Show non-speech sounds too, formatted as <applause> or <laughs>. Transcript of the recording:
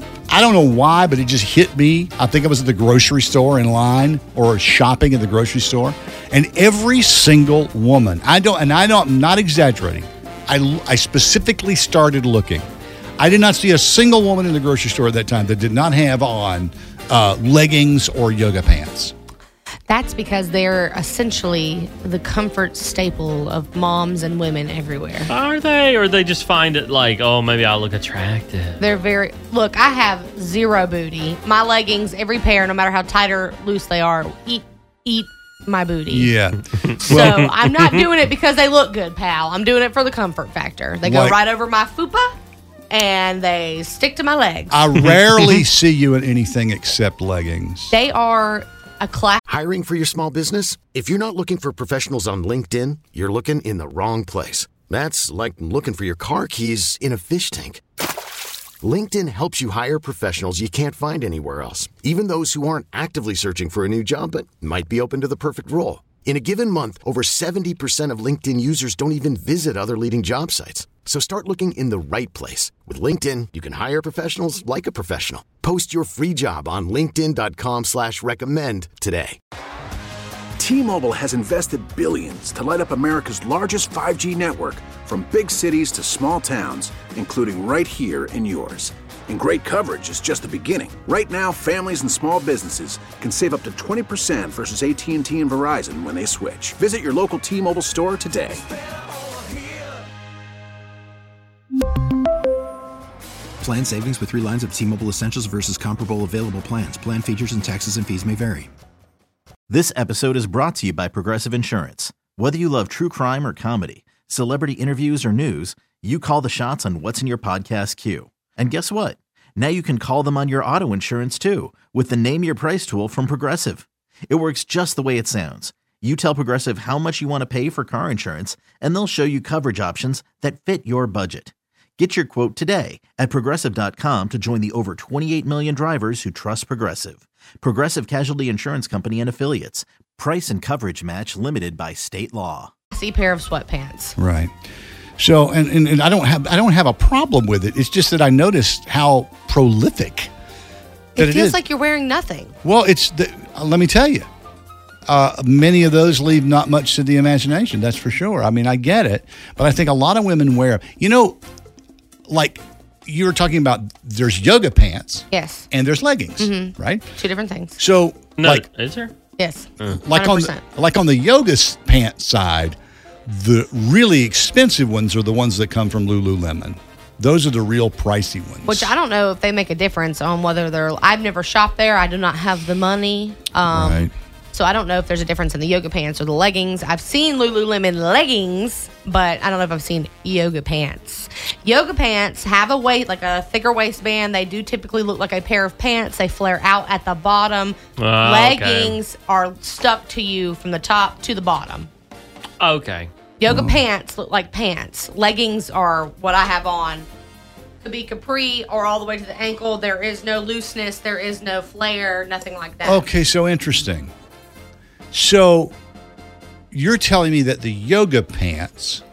I don't know why, but it just hit me. I think I was at the grocery store in line or shopping at the grocery store, and every single woman, I don't, and I don't, I'm not exaggerating. I, I specifically started looking. I did not see a single woman in the grocery store at that time that did not have on uh, leggings or yoga pants. That's because they're essentially the comfort staple of moms and women everywhere. Are they? Or they just find it like, oh, maybe I look attractive. They're very. Look, I have zero booty. My leggings, every pair, no matter how tight or loose they are, eat, eat my booty. <laughs> Yeah. <laughs> so I'm not doing it because they look good, pal. I'm doing it for the comfort factor. They go Like- right over my fupa and they stick to my legs. <laughs> I rarely see you in anything except leggings. They are a class. Hiring for your small business? If you're not looking for professionals on LinkedIn, you're looking in the wrong place. That's like looking for your car keys in a fish tank. LinkedIn helps you hire professionals you can't find anywhere else, even those who aren't actively searching for a new job but might be open to the perfect role. In a given month, over 70% of LinkedIn users don't even visit other leading job sites. So start looking in the right place. With LinkedIn, you can hire professionals like a professional. Post your free job on linkedin.com/recommend slash recommend today. T-Mobile has invested billions to light up America's largest 5G network from big cities to small towns, including right here in yours. And great coverage is just the beginning. Right now, families and small businesses can save up to 20% versus AT&T and Verizon when they switch. Visit your local T-Mobile store today. Plan savings with three lines of T Mobile Essentials versus comparable available plans. Plan features and taxes and fees may vary. This episode is brought to you by Progressive Insurance. Whether you love true crime or comedy, celebrity interviews or news, you call the shots on what's in your podcast queue. And guess what? Now you can call them on your auto insurance too with the Name Your Price tool from Progressive. It works just the way it sounds. You tell Progressive how much you want to pay for car insurance, and they'll show you coverage options that fit your budget. Get your quote today at progressive.com to join the over 28 million drivers who trust Progressive. Progressive Casualty Insurance Company and Affiliates. Price and coverage match limited by state law. See pair of sweatpants. Right. So, and, and, and I don't have I don't have a problem with it. It's just that I noticed how prolific that It is. feels like you're wearing nothing. well, it's the, uh, let me tell you, uh, many of those leave not much to the imagination. That's for sure. I mean, I get it, but I think a lot of women wear. You know, like you were talking about. There's yoga pants Yes. and there's leggings, Mhm. right? Two different things. So, No, like is there? Yes. like on 100%. like on the yoga s- pants side, the really expensive ones are the ones that come from Lululemon. Those are the real pricey ones. Which I don't know if they make a difference on whether they're. I've never shopped there. I do not have the money. Um, Right. So I don't know if there's a difference in the yoga pants or the leggings. I've seen Lululemon leggings, but I don't know if I've seen yoga pants. Yoga pants have a weight, like a thicker waistband. They do typically look like a pair of pants. They flare out at the bottom. Ah, okay. leggings are stuck to you from the top to the bottom. Okay. Yoga Mm. pants look like pants. Leggings are what I have on. Could be capri or all the way to the ankle. There is no looseness. There is no flare. Nothing like that. Okay, so interesting. So you're telling me that the yoga pants,